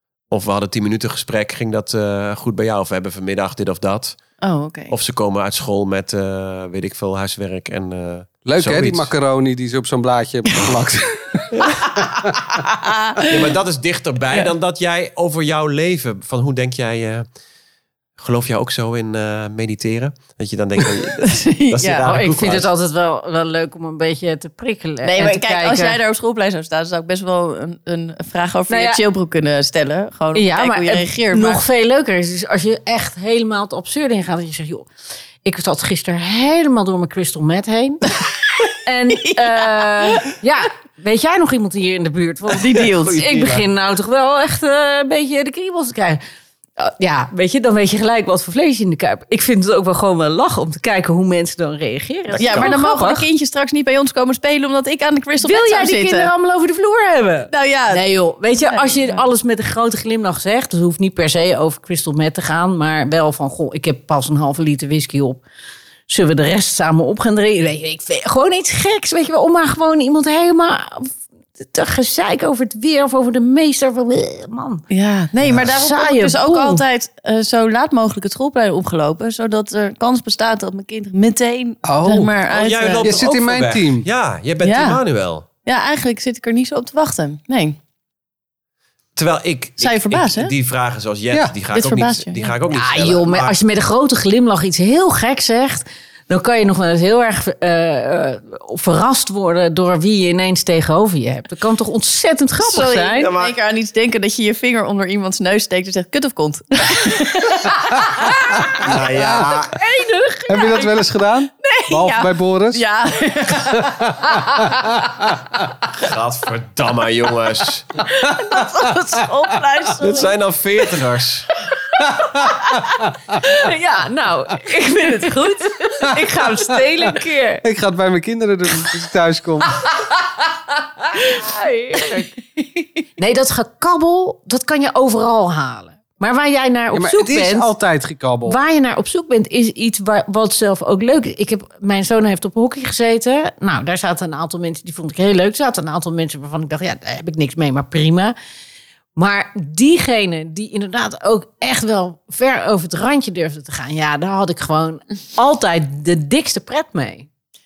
Of we hadden tien minuten gesprek, ging dat eh, goed bij jou? Of we hebben vanmiddag dit of dat. Oh, oké. Of ze komen uit school met, eh, weet ik veel, huiswerk. En, eh, Leuk hè, die Zoiets. macaroni die ze op zo'n blaadje hebben geplakt. Ja, maar dat is dichterbij dan dat jij over jouw leven, van hoe denk jij eh, Geloof jij ook zo in eh, mediteren? Dat je dan denkt, oh, je- dat is die Ja, rare Oh, ik ploeg vind uit. het altijd wel, wel leuk om een beetje te prikkelen. Nee, Eh, en maar te kijk, als kijken. jij daar op schoolplein zou staan, zou ik best wel een, een vraag over Nou ja. je chillbroek kunnen stellen. Gewoon om te Ja, kijken maar hoe je het reageert. nog Maar- veel leuker is dus als je echt helemaal het absurde in gaat. Dat je zegt, joh, ik zat gisteren helemaal door mijn crystal meth heen. en eh, ja, weet jij nog iemand hier in de buurt? Want die deelt. Goeie ik begin nou toch wel echt eh, een beetje de kriebels te krijgen. Oh, Ja, weet je, dan weet je gelijk wat voor vlees je in de kuip. Ik vind het ook wel gewoon wel lachen om te kijken hoe mensen dan reageren. Dat is ja, maar wel dan mogen de grappig. kindjes straks niet bij ons komen spelen omdat ik aan de crystal Wil meth jij zou die zitten. kinderen allemaal over de vloer hebben? Nou ja, Nee joh, weet je, Nee, als je ja. alles met een grote glimlach zegt... dat hoeft niet per se over crystal meth te gaan... maar wel van, goh, ik heb pas een halve liter whisky op. Zullen we de rest samen op gaan drinken? Weet je, ik vind gewoon iets geks, weet je wel. Om maar gewoon iemand helemaal te gezeik over het weer... of over de meester van, eh, man. Ja, nee, maar daarom heb ik Saaie dus ook boel. altijd eh, zo laat mogelijk het schoolplein opgelopen. Zodat er kans bestaat dat mijn kind meteen Oh. zeg maar, Oh, uit... jij eh, loopt Je er zit ook in voor mijn weg. team. Ja, jij bent Ja. Team Manuel. ja, eigenlijk zit ik er niet zo op te wachten. Nee. Terwijl ik... Zijn je ik- verbaasd, ik- hè? Die vragen zoals Jet, Ja, die, ga dit ik ook niet, verbaast je, die ja. ga ik ook niet Ja stellen. joh, maar Maar- als je met een grote glimlach iets heel geks zegt... dan kan je nog wel eens heel erg eh, eh, verrast worden... door wie je ineens tegenover je hebt. Dat kan toch ontzettend grappig Sorry, zijn? ik Ja, maar- denk er aan iets denken dat je je vinger onder iemands neus steekt en zegt kut of kont. Nou ja, Heb je dat wel eens gedaan? Nee. Behalve ja. bij Boris? Ja, Gadverdamme, jongens. dat is opluisteren. Dit zijn dan veertigers. Ja, nou, ik vind het goed. Ik ga hem stelen een keer. Ik ga het bij mijn kinderen doen als ik thuis kom. Nee, dat gekabbel, dat kan je overal halen. Maar waar jij naar op Ja, maar zoek het is bent, altijd gekabbel. waar je naar op zoek bent, is iets waar, wat zelf ook leuk is. Ik heb, mijn zoon heeft op hockey gezeten. Nou, daar zaten een aantal mensen die vond ik heel leuk. Er zaten een aantal mensen waarvan ik dacht, ja, daar heb ik niks mee, maar prima. Maar diegene die inderdaad ook echt wel ver over het randje durfde te gaan, ja, daar had ik gewoon altijd de dikste pret mee.